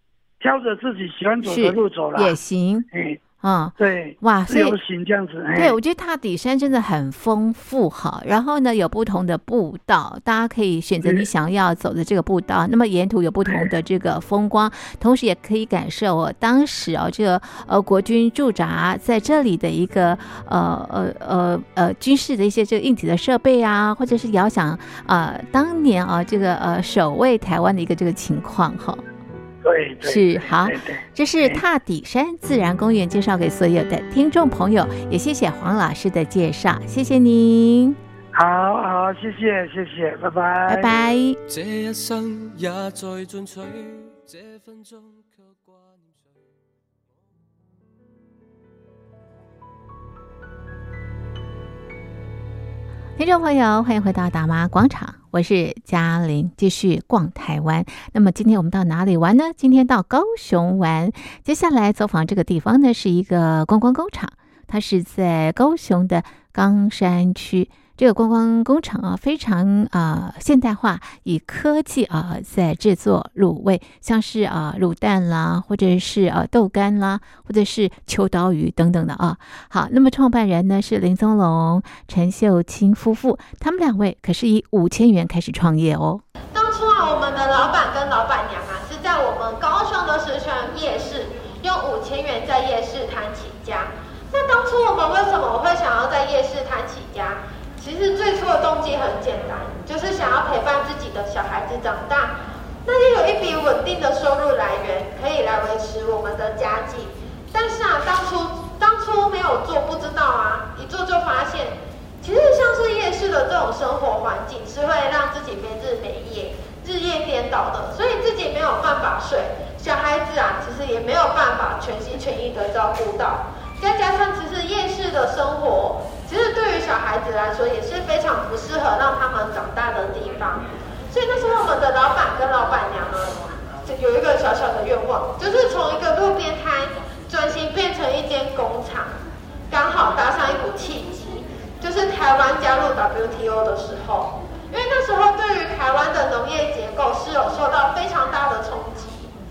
挑着自己喜欢走是的路走了，也行哎，啊、对，哇，所以流行这样子，哎对，我觉得踏底山真的很丰富哈，然后呢有不同的步道，大家可以选择你嗯想要走的这个步道。那么沿途有不同的这个风光，同时也可以感受哦，当时哦这个呃国军驻扎在这里的一个呃呃呃呃军事的一些这个硬体的设备啊，或者是遥想呃当年啊这个呃守卫台湾的一个这个情况哈。对对是好对对这是踏底山自然公园介绍给所有的听众朋友，也谢谢黄老师的介绍，谢谢您，好好，谢谢谢谢，拜拜拜拜。这一生也在进取，这分钟却挂念谁？听众朋友，欢迎回到大妈广场，我是嘉玲，继续逛台湾。那么今天我们到哪里玩呢？今天到高雄玩，接下来走访这个地方呢是一个观光工厂，它是在高雄的冈山区。这个观光工厂啊，非常啊、呃现代化，以科技啊、在制作卤味，像是啊、卤蛋啦，或者是啊、豆干啦，或者是秋刀鱼等等的啊。好，那么创办人呢是林宗龙，陈秀清夫妇，他们两位可是以五千元开始创业哦。当初啊，我们的老板跟老板娘啊，是在我们高雄的石泉夜市，用五千元在夜市摊起家。那当初我们为什么会想要在夜市摊起家？其实最初的动机很简单，就是想要陪伴自己的小孩子长大，那就有一笔稳定的收入来源，可以来维持我们的家计。但是啊，当初当初没有做不知道啊，一做就发现，其实像是夜市的这种生活环境是会让自己没日没夜、日夜颠倒的，所以自己没有办法睡，小孩子啊，其实也没有办法全心全意的照顾到。再加上，其实夜市的生活，其实对于小孩子来说也是非常不适合让他们长大的地方。所以那时候我们的老板跟老板娘呢，啊就有一个小小的愿望，就是从一个路边摊转型变成一间工厂，刚好搭上一股契机，就是台湾加入 WTO 的时候，因为那时候对于台湾的农业结构是有受到非常大的冲击。